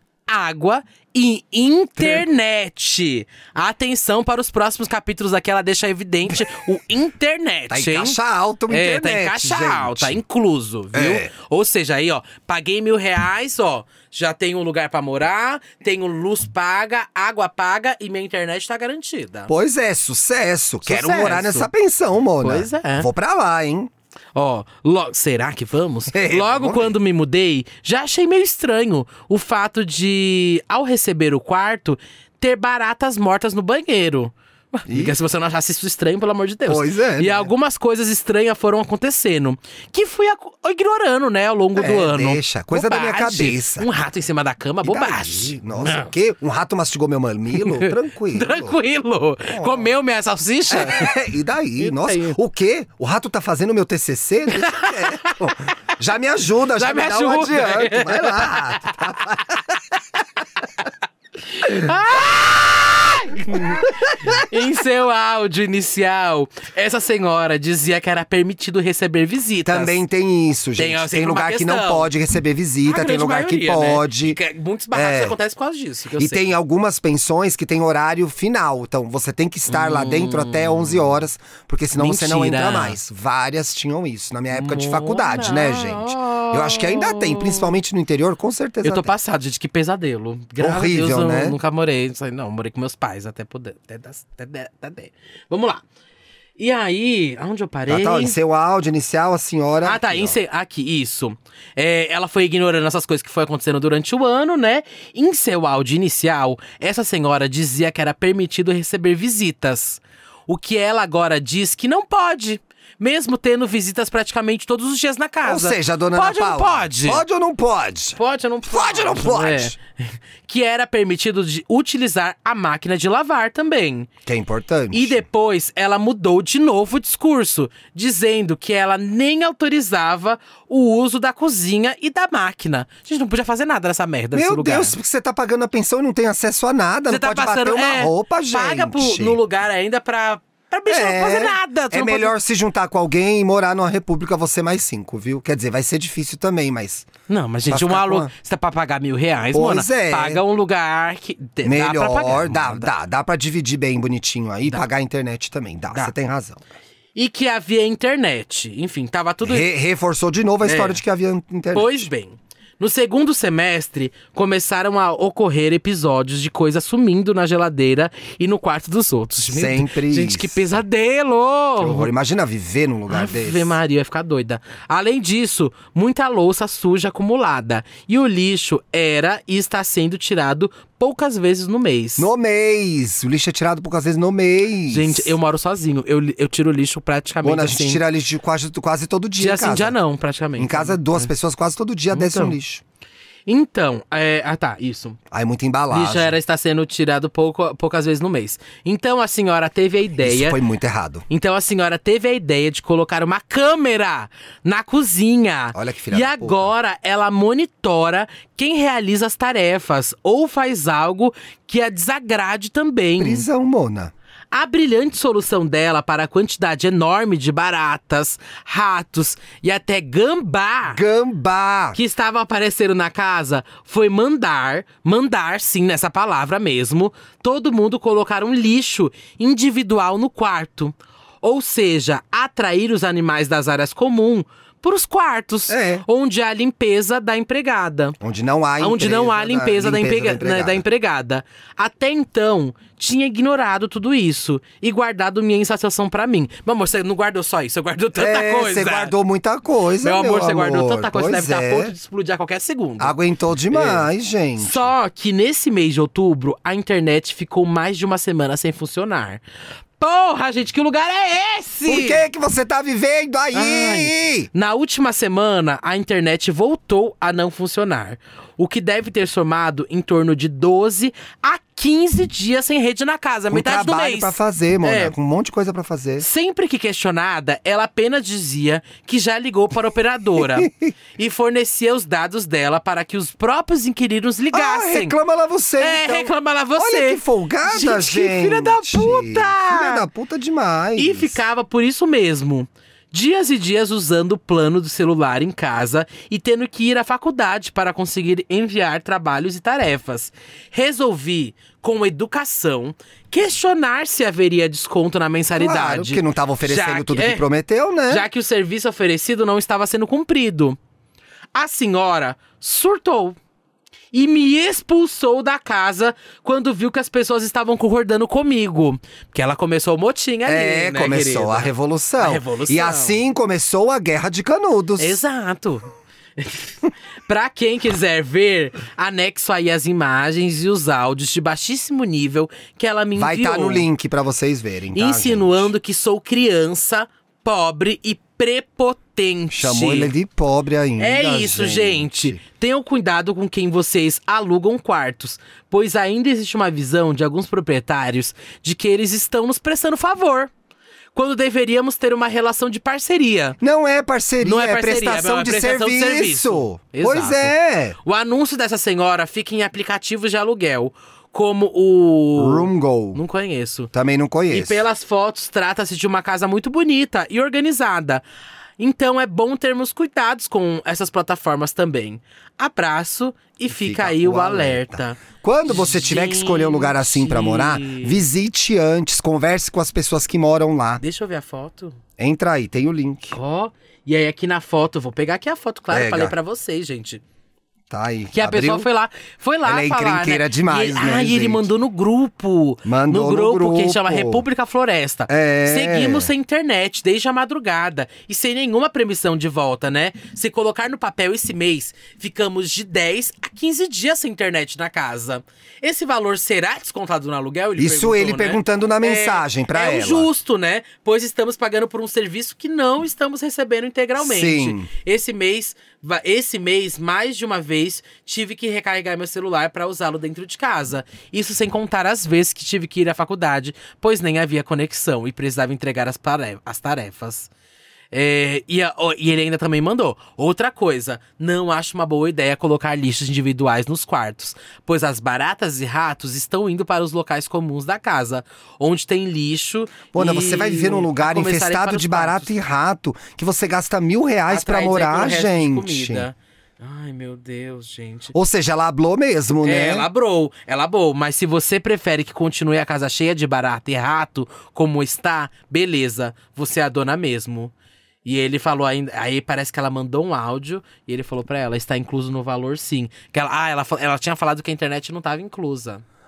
água e internet. Atenção para os próximos capítulos aqui, ela deixa evidente o internet, Tá em hein? caixa alta o é, internet, tá em caixa gente. alta, incluso, viu? É. Ou seja, aí, ó, paguei mil reais, ó, já tenho um lugar pra morar, tenho luz paga, água paga e minha internet tá garantida. Pois é, sucesso. Quero Sucesso. morar nessa pensão, Mona. Pois é. Vou pra lá, hein? Ó, lo- será que vamos? É, Logo vamos ver. quando me mudei, já achei meio estranho o fato de, ao receber o quarto, ter baratas mortas no banheiro. Amiga, se você não achasse isso estranho, pelo amor de Deus. Pois é, E né? algumas coisas estranhas foram acontecendo. Que fui acu- ignorando, né, ao longo do É, ano. deixa, coisa da minha Bobagem. cabeça. Um rato em cima da cama, E bobagem. daí? Nossa, Não. o quê? Um rato mastigou meu mamilo? Tranquilo. Tranquilo. Oh. Comeu minha salsicha? e daí? E Nossa, daí? o quê? O rato tá fazendo meu TCC? Deixa quieto. Já me ajuda, já, Já me, me dá um ajuda. adianto. Vai lá. Em seu áudio inicial, essa senhora dizia que era permitido receber visitas. Também tem isso, gente. Tem, ó, Tem, sempre uma lugar que não questão. pode receber visita, A tem grande lugar que maioria, né? pode. Que Muitos barracos É. acontecem por causa disso. que eu E sei. tem algumas pensões que tem horário final. Então, você tem que estar lá dentro até 11 horas, porque senão você não Hum. Mentira. entra mais. Várias tinham isso na minha época de faculdade, né, gente? Eu acho que ainda tem, principalmente no interior, com certeza. Eu tô tem. passado, gente, que pesadelo. Graças Horrível, a Deus, eu né? nunca morei. não sei, Não, morei com meus pais até poder. Até, dar- até, der- até, der. Vamos lá. E aí, aonde eu parei? Tá, tá, ó, em seu áudio inicial, a senhora. Ah, tá. aqui, em ó. seu- aqui, isso. É, ela foi ignorando essas coisas que foi acontecendo durante o ano, né? Em seu áudio inicial, essa senhora dizia que era permitido receber visitas. O que ela agora diz que não pode. Mesmo tendo visitas praticamente todos os dias na Ou casa. seja, dona Pode Ana ou não Paula, pode? Pode ou não pode? Pode ou não pode? Pode ou não pode? É. Que era permitido de utilizar a máquina de lavar também. Que é importante. E depois ela mudou de novo o discurso, dizendo que ela nem autorizava o uso da cozinha e da máquina. A gente não podia fazer nada nessa merda nesse Meu lugar. Deus, porque você tá pagando a pensão e não tem acesso a nada, Você não tá pode passando bater uma é, roupa, gente. Paga pro- no lugar ainda pra. Pra bicho não fazer nada. Tu É não pode- melhor se juntar com alguém e morar numa república você mais cinco, viu? Quer dizer, vai ser difícil também, mas Não, mas gente, Pra um ficar com aluno. a- Você tá pra pagar mil reais, Pois mona? é. Paga um lugar que. dê- dá pra melhor. pagar, Dá, mona. dá, dá pra dividir bem bonitinho aí, pagar a internet também. Dá, Dá. você tem razão. E que havia internet. Enfim, tava tudo. Re- reforçou de novo a história É. de que havia internet. Pois bem, no segundo semestre, começaram a ocorrer episódios de coisa sumindo na geladeira e no quarto dos outros. Meu Deus, Sempre Gente, isso. que pesadelo! Que horror. Imagina viver num lugar Ave desse. Maria, ia ficar doida. Além disso, muita louça suja acumulada. E o lixo era e está sendo tirado poucas vezes no mês. No mês. O lixo é tirado poucas vezes no mês. Gente, eu moro sozinho. Eu, eu tiro lixo praticamente Mona, a gente assim. tira lixo de quase, quase todo dia. dia em sim, casa. dia não, praticamente. Em casa, duas pessoas quase todo dia descem um Então. lixo. Então, é, ah tá, isso. Aí muita embalagem. Lixo era está sendo tirado pouco- poucas vezes no mês. Então a senhora teve a Isso ideia. foi muito errado. Então a senhora teve a ideia de colocar uma câmera na cozinha. Olha que filha E da puta. agora ela monitora quem realiza as tarefas ou faz algo que a desagrade também. Prisão, Mona. A brilhante solução dela para a quantidade enorme de baratas, ratos e até gambá Gambá! que estava aparecendo na casa foi mandar, mandar sim nessa palavra mesmo, todo mundo colocar um lixo individual no quarto. Ou seja, atrair os animais das áreas comuns para os quartos, É. onde há a limpeza da empregada. Onde não há Onde não há limpeza, da, limpeza empregada, né, da empregada. Até então, tinha ignorado tudo isso e guardado minha insatisfação para mim. Meu amor, você não guardou só isso, você guardou tanta É, coisa. Você guardou muita coisa, Meu amor, você guardou é, amor. tanta coisa que Pois deve tá É. estar a é. ponto de explodir a qualquer segundo. Aguentou demais, gente. Só que nesse mês de outubro, a internet ficou mais de uma semana sem funcionar. Porra, gente, que lugar é esse? Por que que você tá vivendo aí? Na última semana, a internet voltou a não funcionar, o que deve ter somado em torno de 12 a 15 dias sem rede na casa, Com metade do Um trabalho mês. pra fazer, Mona. É. Com um monte de coisa pra fazer. Sempre que questionada, ela apenas dizia que já ligou para a operadora e fornecia os dados dela para que os próprios inquilinos Ah, ligassem. reclama lá você, É, então. reclama lá você. Olha que folgada, gente. Gente, que filha da puta! Filha da puta demais. E ficava por isso mesmo. Dias e dias usando o plano do celular em casa e tendo que ir à faculdade para conseguir enviar trabalhos e tarefas. Resolvi, com educação, questionar se haveria desconto na mensalidade. Claro, porque não tava oferecendo Já que- tudo que é, prometeu, né? Já que o serviço oferecido não estava sendo cumprido. A senhora surtou e me expulsou da casa quando viu que as pessoas estavam concordando comigo. Porque ela começou o motim ali, É, né, começou querida? a revolução. A revolução. E assim começou a guerra de canudos. Exato. pra quem quiser ver, anexo aí as imagens e os áudios de baixíssimo nível que ela me enviou. Vai estar no link pra vocês verem, tá, insinuando que sou criança, pobre e prepotente. gente? Chamou ele de pobre ainda, É isso, gente. Tenham cuidado com quem vocês alugam quartos, pois ainda existe uma visão de alguns proprietários de que eles estão nos prestando favor, quando deveríamos ter uma relação de parceria. Não é parceria, Não é parceria, prestação, não, é de, prestação de serviço. serviço. Pois Exato. é. O anúncio dessa senhora fica em aplicativos de aluguel, como o. Room Go. Não conheço. Também não E conheço. pelas fotos, trata-se de uma casa muito bonita e organizada. Então é bom termos cuidados com essas plataformas também. Abraço e, fica, aí o alerta. Quando você tiver que escolher um lugar assim pra morar, Gente. visite antes, converse com as pessoas que moram lá. Deixa eu ver a foto. Entra aí, tem o link. Ó. E aí aqui na foto, vou pegar aqui a foto, claro, eu Pega. falei pra vocês, gente. Tá aí. Que a Abriu? pessoa foi lá, foi lá Ela é falar, encrenqueira né? demais, e, né, Ah, e ele gente? mandou no grupo. Mandou no no grupo, que grupo. chama República Floresta. É. Seguimos sem internet desde a madrugada e sem nenhuma permissão de volta, né? Se colocar no papel esse mês, ficamos de 10 a 15 dias sem internet na casa. Esse valor será descontado no aluguel? Ele Isso ele né? perguntando na mensagem pra é ela. o justo, né? Pois estamos pagando por um serviço que não estamos recebendo integralmente. Sim. Esse mês, va- esse mês mais de uma vez tive que recarregar meu celular para usá-lo dentro de casa. Isso sem contar as vezes que tive que ir à faculdade, pois nem havia conexão e precisava entregar as, pare- as tarefas. É, e, a- ó, e ele ainda também mandou. Outra coisa, não acho uma boa ideia colocar lixos individuais nos quartos, pois as baratas e ratos estão indo para os locais comuns da casa, onde tem lixo. Mona, e- né, você vai viver num lugar a começar a ir para infestado os de barato quartos. e rato, que você gasta mil reais pra Atraídos aí pelo morar, resto de gente. comida. Ai, meu Deus, gente. Ou seja, ela ablou mesmo, né? É, ela brou, ela brou. Mas se você prefere que continue a casa cheia de barata e rato, como está, beleza, você é a dona mesmo. E ele falou ainda. Aí parece que ela mandou um áudio e ele falou pra ela: está incluso no valor, sim. Que ela, ah, ela, fa- ela tinha falado que a internet não tava inclusa.